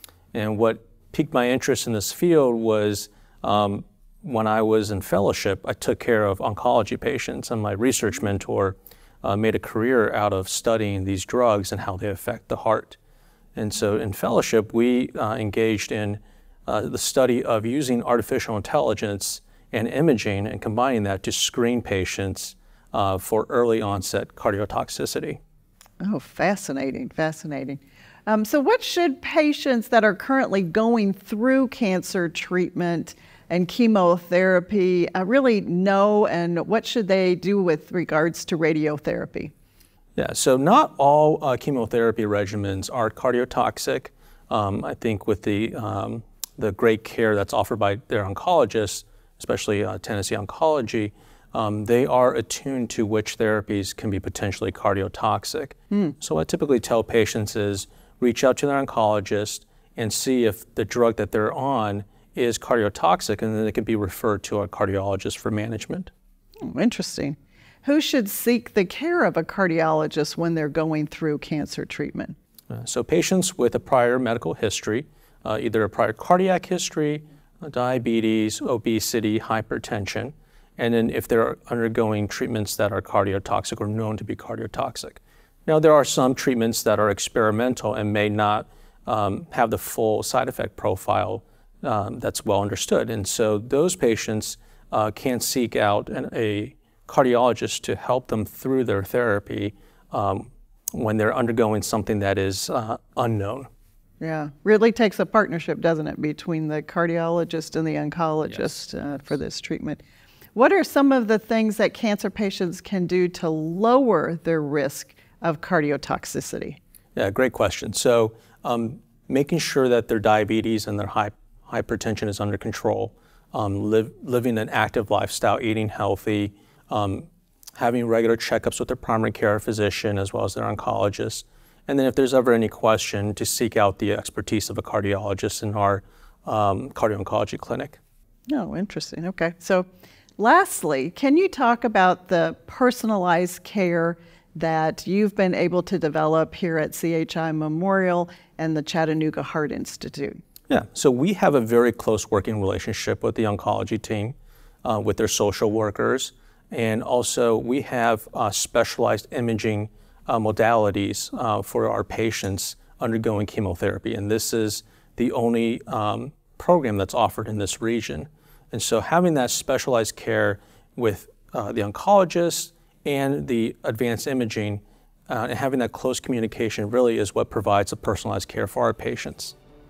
And what piqued my interest in this field was um, when I was in fellowship, I took care of oncology patients, and my research mentor uh, made a career out of studying these drugs and how they affect the heart. And so in fellowship, we uh, engaged in uh, the study of using artificial intelligence and imaging and combining that to screen patients uh, for early onset cardiotoxicity. Oh, fascinating, fascinating. Um, so, what should patients that are currently going through cancer treatment and chemotherapy uh, really know, and what should they do with regards to radiotherapy? Yeah, so not all uh, chemotherapy regimens are cardiotoxic. Um, I think with the um, the great care that's offered by their oncologists, especially uh, Tennessee Oncology, um, they are attuned to which therapies can be potentially cardiotoxic. Mm. So what I typically tell patients is reach out to their oncologist and see if the drug that they're on is cardiotoxic, and then they can be referred to a cardiologist for management. Oh, interesting. Who should seek the care of a cardiologist when they're going through cancer treatment? Uh, so patients with a prior medical history, uh, either a prior cardiac history, diabetes, obesity, hypertension, and then if they're undergoing treatments that are cardiotoxic or known to be cardiotoxic. Now, there are some treatments that are experimental and may not um, have the full side effect profile um, that's well understood. And so those patients uh, can seek out an, a cardiologist to help them through their therapy um, when they're undergoing something that is uh, unknown. Yeah, really takes a partnership, doesn't it, between the cardiologist and the oncologist yes. uh, for this treatment. What are some of the things that cancer patients can do to lower their risk of cardiotoxicity? Yeah, great question. So, um, making sure that their diabetes and their high, hypertension is under control, um, live, living an active lifestyle, eating healthy, um, having regular checkups with their primary care physician as well as their oncologist and then if there's ever any question, to seek out the expertise of a cardiologist in our um, cardio-oncology clinic. Oh, interesting. Okay. So lastly, can you talk about the personalized care that you've been able to develop here at CHI Memorial and the Chattanooga Heart Institute? Yeah, so we have a very close working relationship with the oncology team, uh, with their social workers, and also we have uh, specialized imaging uh, modalities uh, for our patients undergoing chemotherapy. And this is the only um, program that's offered in this region. And so having that specialized care with uh, the oncologist and the advanced imaging uh, and having that close communication really is what provides a personalized care for our patients.